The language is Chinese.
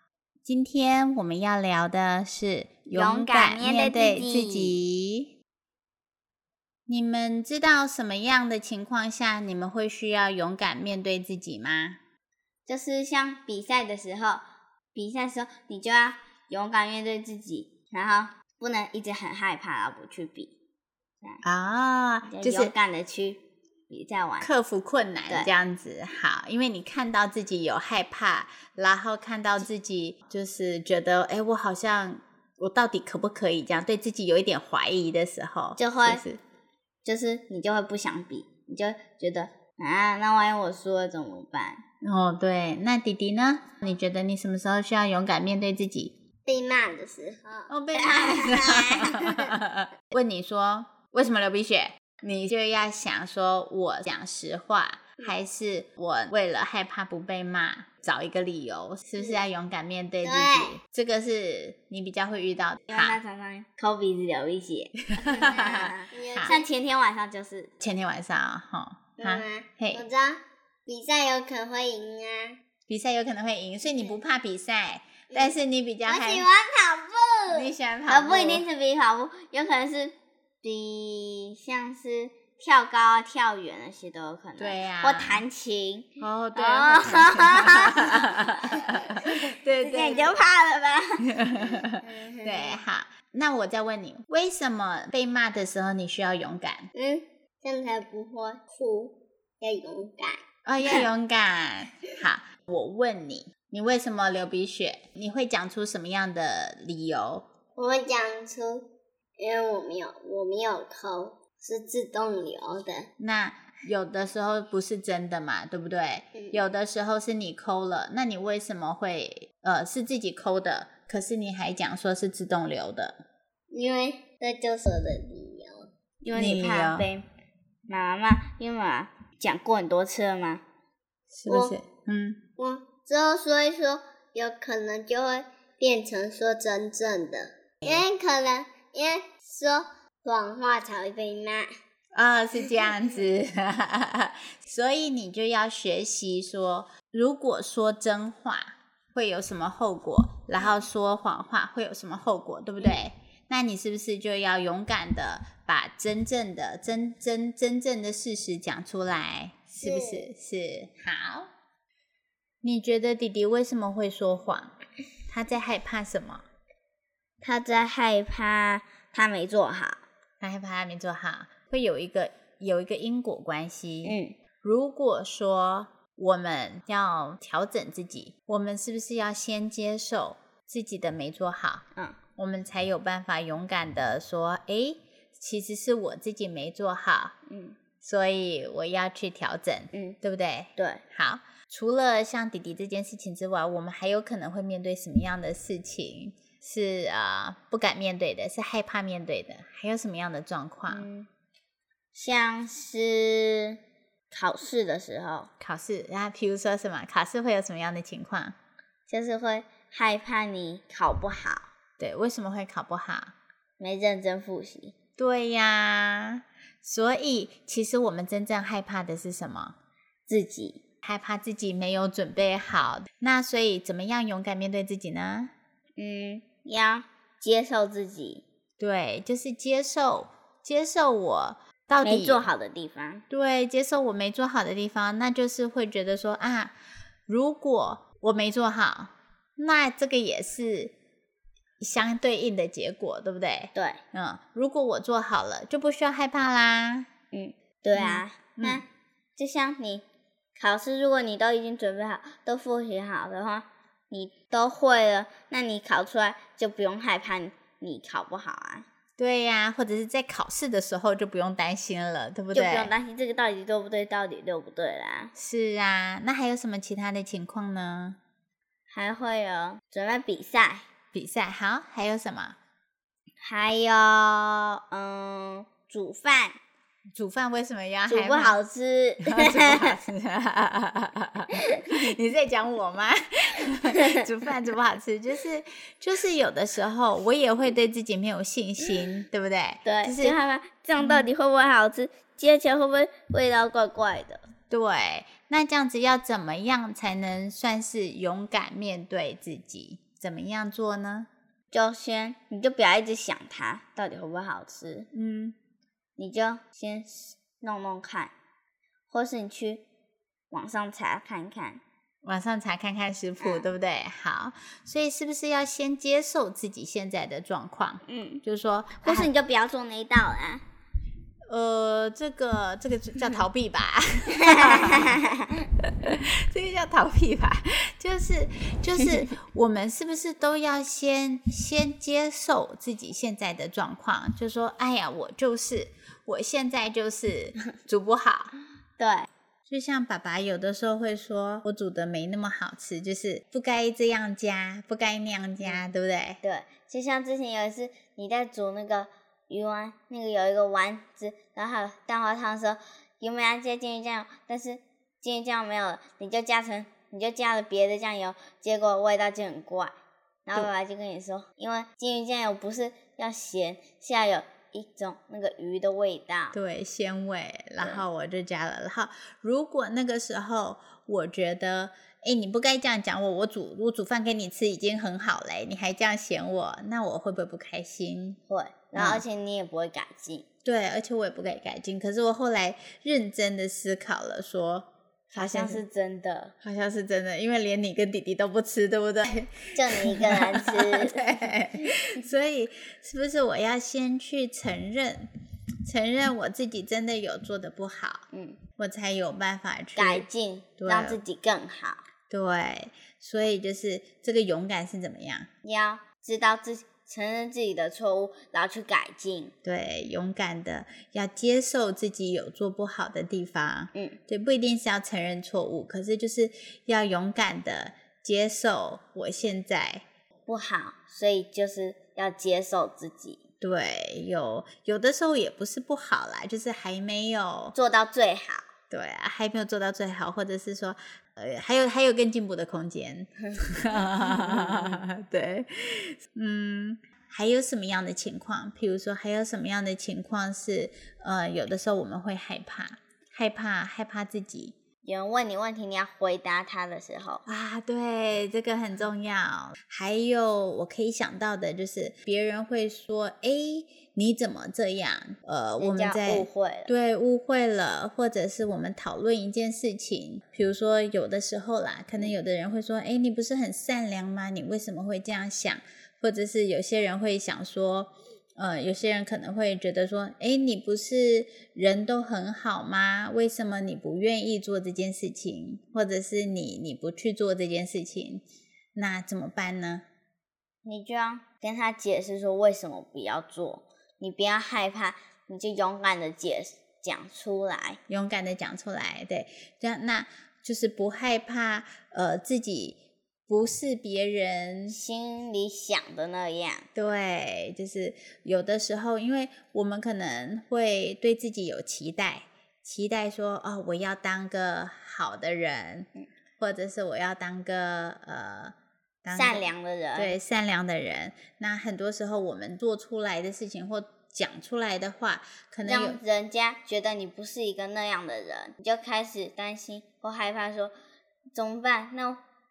今天我们要聊的是勇敢面对对自己己。你们知道什么样的情况下你们会需要勇敢面对自己吗？就是像比赛的时候，比赛的时候你就要勇敢面对自己，然后不能一直很害怕，然后不去比，啊、你就就勇是敢的去比赛玩。克服困难对这样子。好，因为你看到自己有害怕，然后看到自己就是觉得，哎，我好像我到底可不可以这样，对自己有一点怀疑的时候，就会是不是就是你就会不想比，你就觉得啊，那万一我输了怎么办？哦，对，那弟弟呢？你觉得你什么时候需要勇敢面对自己？被骂的时候，哦，被 骂。 问你说为什么流鼻血，你就要想说我讲实话，嗯还是我为了害怕不被骂找一个理由？是不是要勇敢面对自己嗯对？这个是你比较会遇到的。因为好，他常常抠鼻子流鼻血。好像前天晚上就是， 前天晚上啊哈、妈哈，妈，嘿嗯嗯我知道比赛有可能会赢啊，比赛有可能会赢，所以你不怕比赛，嗯但是你比较我害喜欢跑步。你喜 欢跑而步，啊不一定是比跑步，有可能是比像是跳高啊、跳远那些都有可能。对啊呀或弹琴，哦，对，哦会 弹琴 对这对你就怕了吧？ 嗯对对，好。那我再问你，为什么被骂的时候你需要勇敢？嗯，这样才不会哭，要勇敢。哦，要勇敢。好，我问你，你为什么流鼻血？你会讲出什么样的理由？我会讲出，因为我没有，我没有抠，是自动流的。那有的时候不是真的嘛，对不对？有的时候是你抠了，那你为什么会呃是自己抠的？可是你还讲说是自动流的？因为这就是我的理由。因为你你怕哦被妈妈骂，因为妈妈讲过很多次了嘛。是不是？嗯，我之后说一说，有可能就会变成说真正的，因为可能因为说谎话才会被骂。啊、是这样子， 所以你就要学习说，如果说真话会有什么后果，然后说谎话会有什么后果，对不对？那你是不是就要勇敢的把真正的、真真真正的事实讲出来？是不是？是好。你觉得弟弟为什么会说谎？他在害怕什么？他在害怕他没做好。他害怕他没做好，会有一个有一个因果关系。嗯，如果说我们要调整自己，我们是不是要先接受自己的没做好？嗯，我们才有办法勇敢的说，诶，其实是我自己没做好，嗯所以我要去调整，嗯，对不对？对，好，除了像弟弟这件事情之外，我们还有可能会面对什么样的事情？是啊、呃不敢面对的，是害怕面对的，还有什么样的状况？嗯，像是考试的时候，考试啊，比如说什么考试会有什么样的情况？就是会害怕你考不好，对，为什么会考不好？没认真复习。对呀，所以其实我们真正害怕的是什么？自己害怕自己没有准备好。那所以怎么样勇敢面对自己呢？嗯，要接受自己对，就是接受，接受我到底没做。好的地方。对，接受我没做好的地方，那就是会觉得说啊，如果我没做好，那这个也是相对应的结果，对不对？对，嗯，如果我做好了，就不需要害怕啦。对啊，嗯那就像你考试，如果你都已经准备好，都复习好的话，你都会了，那你考出来就不用害怕你你考不好啊，对呀、或者是在考试的时候就不用担心了，对不就对？不用担心这个到底对不对，到底对不对啦。是啊，那还有什么其他的情况呢？还会有准备比赛，比赛好，还有什么？还有嗯煮饭，煮饭为什么要煮害不怕？好吃， 煮不好吃， 你在讲我吗？ 煮饭煮不好吃，就是就是有的时候我也会对自己没有信心，对不对？对，就嗯就是害怕这样到底会不会好吃？接起来会不会味道怪怪的？对，那这样子要怎么样才能算是勇敢面对自己？怎么样做呢？就先你就不要一直想它到底会不会好吃，嗯，你就先弄弄看，或是你去网上查看看。网上查看看食谱，嗯对不对？好，所以是不是要先接受自己现在的状况？嗯，就是说， 或啊是你就不要做那一道啦。呃，这个这个叫逃避吧，这个叫逃避吧，就是就是我们是不是都要先先接受自己现在的状况？就说，哎呀，我就是我现在就是煮不好，对，就像爸爸有的时候会说，我煮的没那么好吃，就是不该这样加，不该那样加，对不对？对，就像之前有一次你在煮那个鱼丸，那个有一个丸子，然后还有蛋花汤的时候，原本要加金鱼酱油，但是金鱼酱油没有了，你就加成你就加了别的酱油，结果味道就很怪。然后对爸爸就跟你说，因为金鱼酱油不是要咸，是要有一种那个鱼的味道。对，鲜味，然对后我就加了。然后如果那个时候我觉得，哎，你不该这样讲我，我煮我煮饭给你吃已经很好嘞，你还这样嫌我，那我会不会不开心？会，然后而嗯且你也不会改进。对，而且我也不该改进。可是我后来认真的思考了说，好嗯像是真的，好像是真的，因为连你跟弟弟都不吃，对不对？就你一个人吃， 对，所以是不是我要先去承认，承认我自己真的有做的不好，嗯，我才有办法去改进，对啊让自己更好。对，所以就是这个勇敢是怎么样？你要知道自己承认自己的错误，然后去改进。对，勇敢的要接受自己有做不好的地方，嗯，对，不一定是要承认错误，可是就是要勇敢的接受我现在不好，所以就是要接受自己，对有有的时候也不是不好啦，就是还没有做到最好。对啊，还没有做到最好，或者是说，呃，还有还有更进步的空 间。 对，嗯，还有什么样的情况？譬如说，还有什么样的情况是，呃，有的时候我们会害怕，害怕，害怕自己有人问你问题，你要回答他的时候，啊，对，这个很重要。还有我可以想到的就是，别人会说，诶，你怎么这样？呃，我人们家在误会了。对，误会了，或者是我们讨论一件事情，比如说有的时候啦，可能有的人会说，哎，你不是很善良吗？你为什么会这样想？或者是有些人会想说，呃，有些人可能会觉得说，哎，你不是人都很好吗？为什么你不愿意做这件事情，或者是你你不去做这件事情，那怎么办呢？你就要跟他解释说为什么不要做，你不要害怕，你就勇敢的解释讲出来。勇敢的讲出来，对，这样那就是不害怕，呃，自己不是别人，心里想的那样，对，就是有的时候，因为我们可能会对自己有期待，期待说，哦，我要当个好的人，嗯或者是我要当个呃，当个善良的人，对善良的人。那很多时候，我们做出来的事情或讲出来的话，可能有让人家觉得你不是一个那样的人，你就开始担心或害怕说怎么办？那